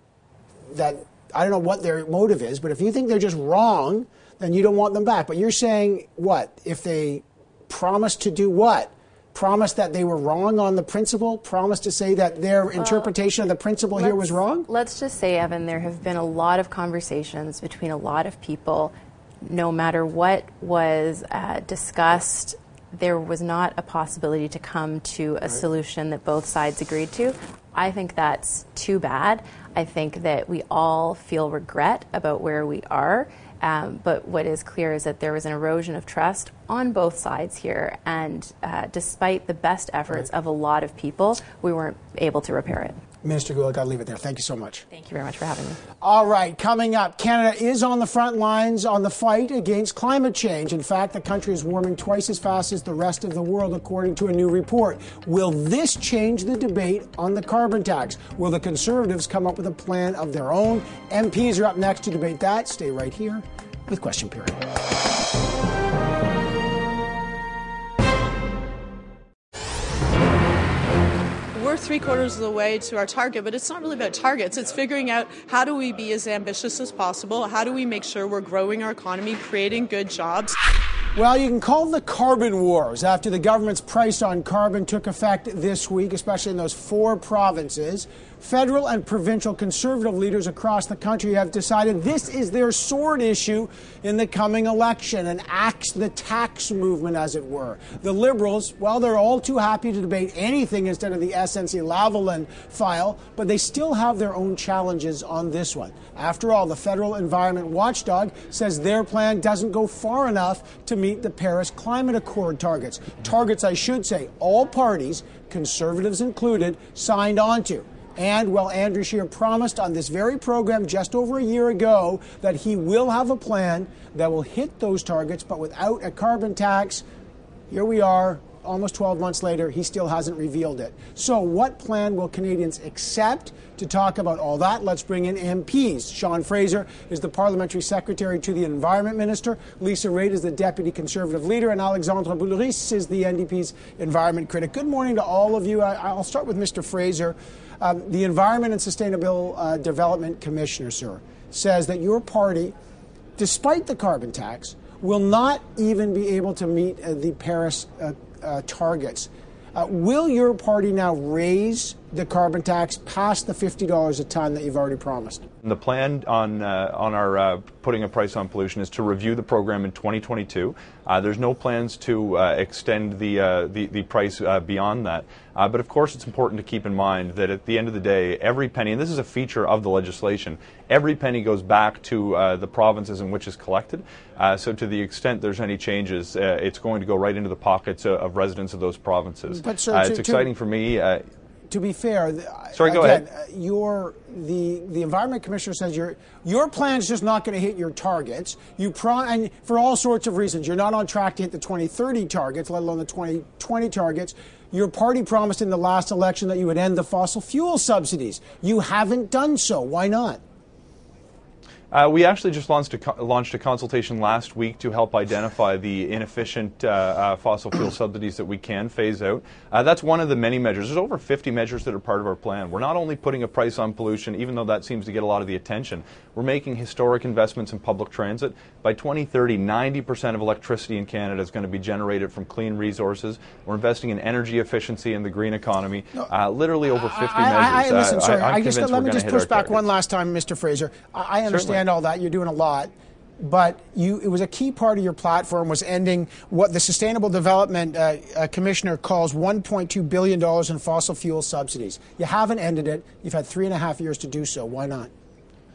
that I don't know what their motive is, but if you think they're just wrong, then you don't want them back. But you're saying what if they promised to do what? Promised that they were wrong on the principle? Promised to say that their interpretation of the principle here was wrong? Let's just say, Evan, there have been a lot of conversations between a lot of people. No matter what was uh, discussed, there was not a possibility to come to a right. solution that both sides agreed to. I think that's too bad. I think that we all feel regret about where we are. Um, but what is clear is that there was an erosion of trust on both sides here, and uh, despite the best efforts right. of a lot of people, we weren't able to repair it. Minister Gould, I'll leave it there. Thank you so much. Thank you very much for having me. All right, coming up, Canada is on the front lines on the fight against climate change. In fact, the country is warming twice as fast as the rest of the world, according to a new report. Will this change the debate on the carbon tax? Will the Conservatives come up with a plan of their own? MPs are up next to debate that. Stay right here with Question Period. We're three quarters of the way to our target, but it's not really about targets. It's figuring out how do we be as ambitious as possible? How do we make sure we're growing our economy, creating good jobs? Well, you can call the carbon wars after the government's price on carbon took effect this week, especially in those four provinces. Federal and provincial conservative leaders across the country have decided this is their sword issue in the coming election, an axe the tax movement, as it were. The Liberals, well, they're all too happy to debate anything instead of the SNC Lavalin file, but they still have their own challenges on this one. After all, the federal environment watchdog says their plan doesn't go far enough to meet the Paris Climate Accord targets. Targets, I should say, all parties, conservatives included, signed on to. And well, Andrew Scheer promised on this very program just over a year ago that he will have a plan that will hit those targets, but without a carbon tax. Here we are, almost 12 months later, he still hasn't revealed it. So, what plan will Canadians accept? To talk about all that, let's bring in MPs. Sean Fraser is the parliamentary secretary to the Environment Minister. Lisa Raitt is the deputy conservative leader, and Alexandre Boulerice is the NDP's environment critic. Good morning to all of you. I, will start with Mr. Fraser. Um, the Environment and Sustainable uh, Development Commissioner, sir, says that your party, despite the carbon tax, will not even be able to meet uh, the Paris uh, uh targets. Uh, will your party now raise the carbon tax past the $50 a ton that you've already promised? The plan on uh, on our uh, putting a price on pollution is to review the program in 2022. Uh, there's no plans to uh, extend the, uh, the, the price beyond that. but of course, it's important to keep in mind that at the end of the day, every penny, and this is a feature of the legislation, every penny goes back to the provinces in which it's collected. so to the extent there's any changes, it's going to go right into the pockets of residents of those provinces. But sir, it's to, exciting to, for me to be fair, sorry, again, go ahead. Uh, your the the environment commissioner says your your plan is just not going to hit your targets. You pro and for all sorts of reasons, you're not on track to hit the 2030 targets, let alone the 2020 targets. Your party promised in the last election that you would end the fossil fuel subsidies. You haven't done so. Why not? Uh, we actually just launched a, launched a, consultation last week to help identify the inefficient uh, uh, fossil fuel subsidies that we can phase out. Uh, that's one of the many measures. There's over 50 measures that are part of our plan. We're not only putting a price on pollution, even though that seems to get a lot of the attention, we're making historic investments in public transit. By 2030, 90% of electricity in Canada is going to be generated from clean resources. We're investing in energy efficiency and the green economy. Uh, literally over 50 I, measures. I, listen, sorry, I, I just, let me just push back one last time, Mr. Fraser. I, understand understand all that. You're doing a lot. But you, it was a key part of your platform was ending what the Sustainable Development uh, uh, Commissioner calls $1.2 billion in fossil fuel subsidies. You haven't ended it. You've had three and a half years to do so. Why not?